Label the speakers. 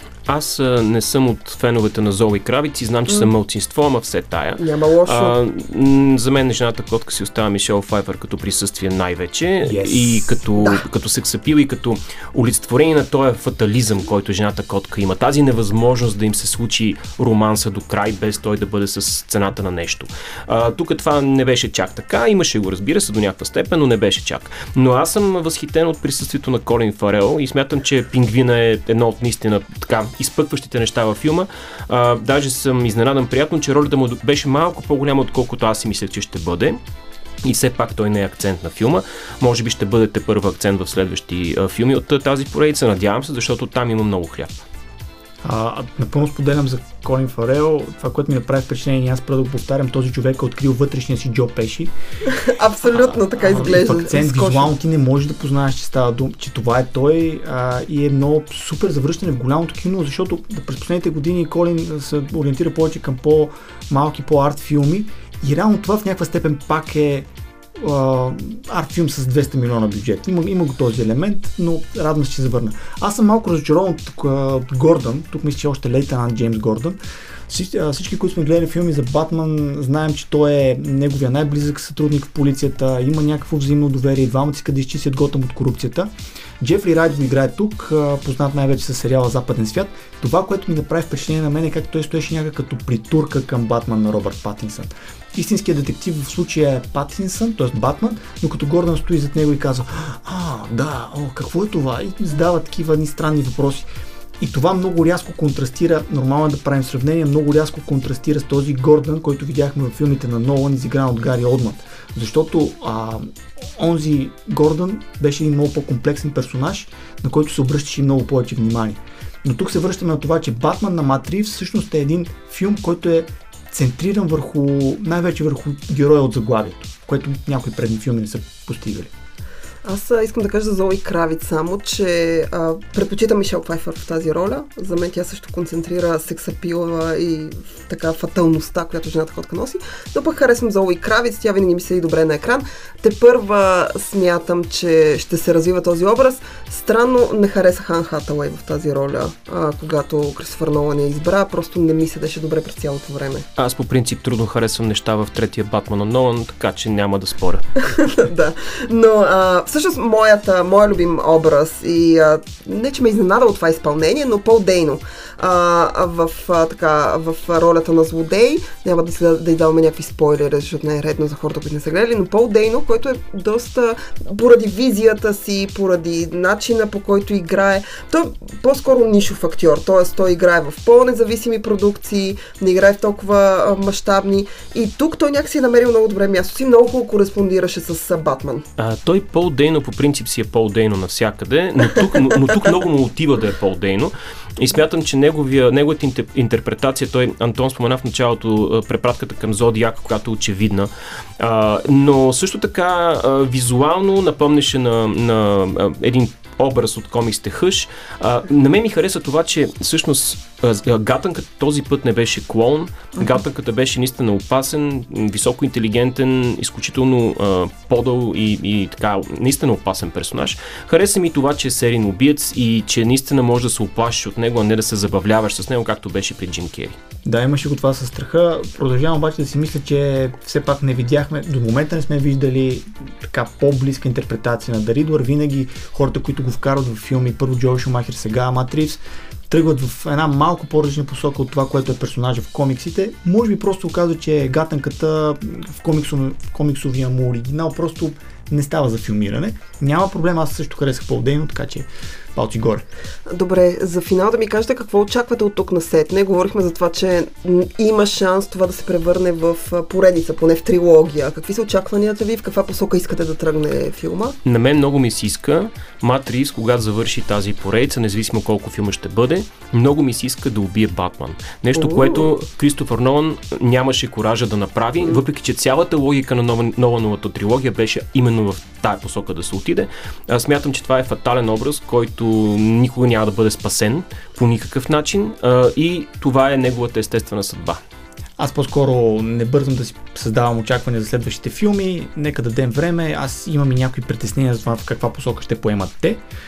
Speaker 1: Аз а, не съм от феновете на Зои Кравици, знам, че mm. съм мълцинство, ама все тая.
Speaker 2: Няма лошо. А,
Speaker 1: м- за мен жената котка си остава Мишел Файфър като присъствие най-вече yes. и като, да. като сексапил и като олицетворение на този фатализъм, който жената котка има. Тази невъзможност да им се случи романса до край, без той да бъде с цената на нещо. А, тук това не беше чак така, имаше го разбира се до някаква степен, но не беше чак. Но аз съм възхитен от присъствието на Колин Фарел и смятам, че Пингвина е едно от наистина така изпъкващите неща във филма. А, даже съм изненадан приятно, че ролята му беше малко по-голяма, отколкото аз си мислех, че ще бъде. И все пак той не е акцент на филма. Може би ще бъдете първа акцент в следващи а, филми от тази поредица. Надявам се, защото там има много хляб.
Speaker 3: А, напълно споделям за Колин Фарел. Това, което ми направи впечатление, аз първо да го повтарям, този човек е открил вътрешния си Джо Пеши.
Speaker 2: Абсолютно така изглежда.
Speaker 3: Акцент визуално ти не можеш да познаеш, че става дум, че това е той а, и е много супер завръщане в голямото кино, защото през последните години Колин се ориентира повече към по-малки, по-арт филми и реално това в някаква степен пак е арт филм с 200 милиона бюджет. Има, има го този елемент, но радвам се, че завърна. Аз съм малко разочарован от, Гордън. Тук мисля, че още лейтенант Джеймс Гордън. Всички, които сме гледали филми за Батман, знаем, че той е неговия най-близък сътрудник в полицията, има някакво взаимно доверие, двамата искат да изчистят Готъм от корупцията. Джефри Райд го играе тук, познат най-вече с сериала Западен свят. Това, което ми направи впечатление на мен е как той стоеше някак като притурка към Батман на Робърт Патинсън. Истинският детектив в случая е Патинсън, т.е. Батман, но като Гордън стои зад него и казва, а, да, о, какво е това? И задава такива ни странни въпроси. И това много рязко контрастира, нормално е да правим сравнение, много рязко контрастира с този Гордън, който видяхме в филмите на Нолан, изигран от Гари Одман. Защото а, онзи Гордън беше един много по-комплексен персонаж, на който се обръщаше много повече внимание. Но тук се връщаме на това, че Батман на Матри всъщност е един филм, който е центриран върху, най-вече върху героя от заглавието, което някои предни филми не са постигали.
Speaker 2: Аз искам да кажа за Зои Кравиц само, че а, предпочитам Мишел Пфайфър в тази роля. За мен тя също концентрира сексапила и така фаталността, която жената ходка носи. Но пък харесвам Зои Кравиц, тя винаги ми се и добре на екран. Те първа смятам, че ще се развива този образ. Странно не хареса Хан Хатауей в тази роля, а, когато Кристофър Нолан я избра. Просто не ми седеше добре през цялото време.
Speaker 1: Аз по принцип трудно харесвам неща в третия Батман на Нолан, така че няма да споря.
Speaker 2: да, но а, всъщност моята, моя любим образ и а, не, че ме изненада от това изпълнение, но Пол Дейно а, в, а, така, в ролята на злодей. Няма да, да, да й даваме някакви спойлери, защото не е редно за хората, които не са гледали, но Пол Дейно, който е доста поради визията си, поради начина по който играе, той е по-скоро нишов актьор, т.е. той играе в по-независими продукции, не играе в толкова мащабни и тук той някакси е намерил много добре място си, много кореспондираше с Батман.
Speaker 1: А, той Пол Дейно по принцип си е Пол Дейно навсякъде, но тук, но, но тук много му отива да е Пол Дейно. И смятам, че неговия, неговата интерпретация, той Антон спомена в началото препратката към Зодиак, която е очевидна, а, но също така а, визуално напомнеше на, на а, един образ от комиксите Хъш. А, на мен ми хареса това, че всъщност гатънката този път не беше клон. Гатънката беше наистина опасен, високо интелигентен, изключително а, подъл и, и така, наистина опасен персонаж. Хареса ми това, че е серийно убиец и че наистина може да се оплашиш от него, а не да се забавляваш с него, както беше при Джим Кери.
Speaker 3: Да, имаше го това със страха. Продължавам обаче да си мисля, че все пак не видяхме, до момента не сме виждали така по-близка интерпретация на Даридор. Винаги хората, които го вкарват в филми, първо Джо Шумахер, сега Матрис, тръгват в една малко по-различна посока от това, което е персонажа в комиксите. Може би просто оказва, че гатанката в, комиксов, в комиксовия му оригинал просто не става за филмиране. Няма проблем, аз също харесах по-дейно, така че палци горе.
Speaker 2: Добре, за финал да ми кажете какво очаквате от тук на сет. Не говорихме за това, че има шанс това да се превърне в поредица, поне в трилогия. Какви са очакванията ви? В каква посока искате да тръгне филма?
Speaker 1: На мен много ми се иска Матрис, когато завърши тази поредица, независимо колко филма ще бъде, много ми се иска да убие Батман. Нещо, uh което Кристофър Нолан нямаше коража да направи, uh въпреки че цялата логика на Нолановата трилогия беше именно в тая посока да се отиде. Аз смятам, че това е фатален образ, който никога няма да бъде спасен по никакъв начин а, и това е неговата естествена съдба.
Speaker 3: Аз по-скоро не бързам да си създавам очаквания за следващите филми. Нека дадем време. Аз имам и някои притеснения за това в каква посока ще поемат те.